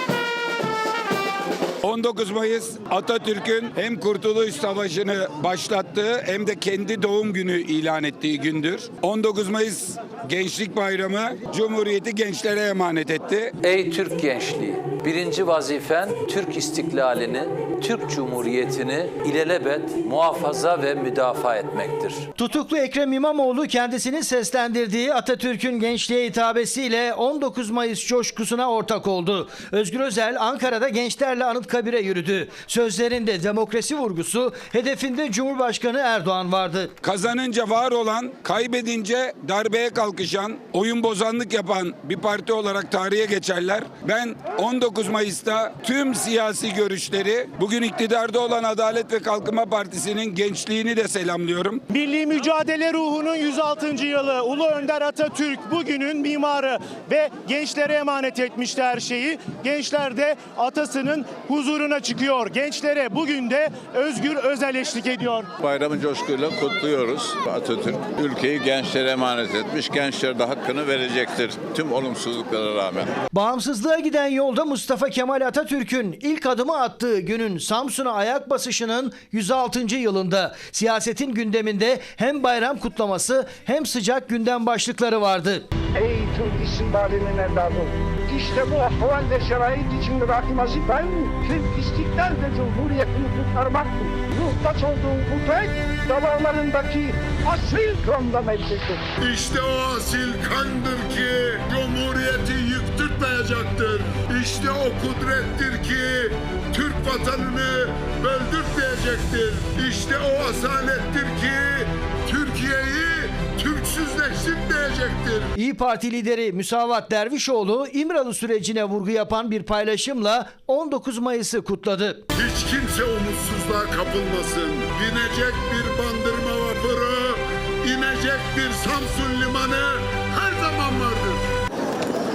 19 Mayıs Atatürk'ün hem Kurtuluş Savaşı'nı başlattığı hem de kendi doğum günü ilan ettiği gündür. 19 Mayıs Gençlik Bayramı Cumhuriyeti gençlere emanet etti. Ey Türk gençliği, birinci vazifen Türk istiklalini, Türk Cumhuriyeti'ni ilelebet muhafaza ve müdafaa etmektir. Tutuklu Ekrem İmamoğlu kendisinin seslendirdiği Atatürk'ün gençliğe hitabesiyle 19 Mayıs coşkusuna ortak oldu. Özgür Özel Ankara'da gençlerle Anıtkabir'e yürüdü. Sözlerinde demokrasi vurgusu, hedefinde Cumhurbaşkanı Erdoğan vardı. Kazanınca var olan, kaybedince darbeye kalkışan, oyun bozanlık yapan bir parti olarak tarihe geçerler. Ben 19 Mayıs'ta tüm siyasi görüşleri, bugün iktidarda olan Adalet ve Kalkınma Partisi'nin gençliğini de selamlıyorum. Milli mücadele ruhunun 106. yılı Ulu Önder Atatürk bugünün mimarı ve gençlere emanet etmişti her şeyi. Gençler de atasının huzuruna çıkıyor. Gençlere bugün de Özgür Özel eşlik ediyor. Bayramı coşkuyla kutluyoruz. Atatürk ülkeyi gençlere emanet etmiş. Gençler de hakkını verecektir tüm olumsuzluklara rağmen. Bağımsızlığa giden yolda Mustafa Kemal Atatürk'ün ilk adımı attığı günün Samsun'a ayak basışının 106. yılında siyasetin gündeminde hem bayram kutlaması hem sıcak gündem başlıkları vardı. Ey Türk istikbalinin evladı! İşte bu ahval ve şerait içinde rahim vazifen Türk istiklal cumhuriyetini kurtarmaktır. Muhtaç olduğu bu tek damarlarındaki asil kanla mevcuttur. İşte o asil kandır ki Cumhuriyeti yıktırtmayacaktır. İşte o kudrettir ki Türk vatanını böldürtmeyecektir. İşte o asalettir ki Türkiye'yi Türksüzleştirmeyecektir. İyi Parti lideri Müsavat Dervişoğlu İmralı sürecine vurgu yapan bir paylaşımla 19 Mayıs'ı kutladı. Hiç kimse umutsuzluğa kapılmasın. Binecek bir bandırma vapuru, inecek bir Samsun limanı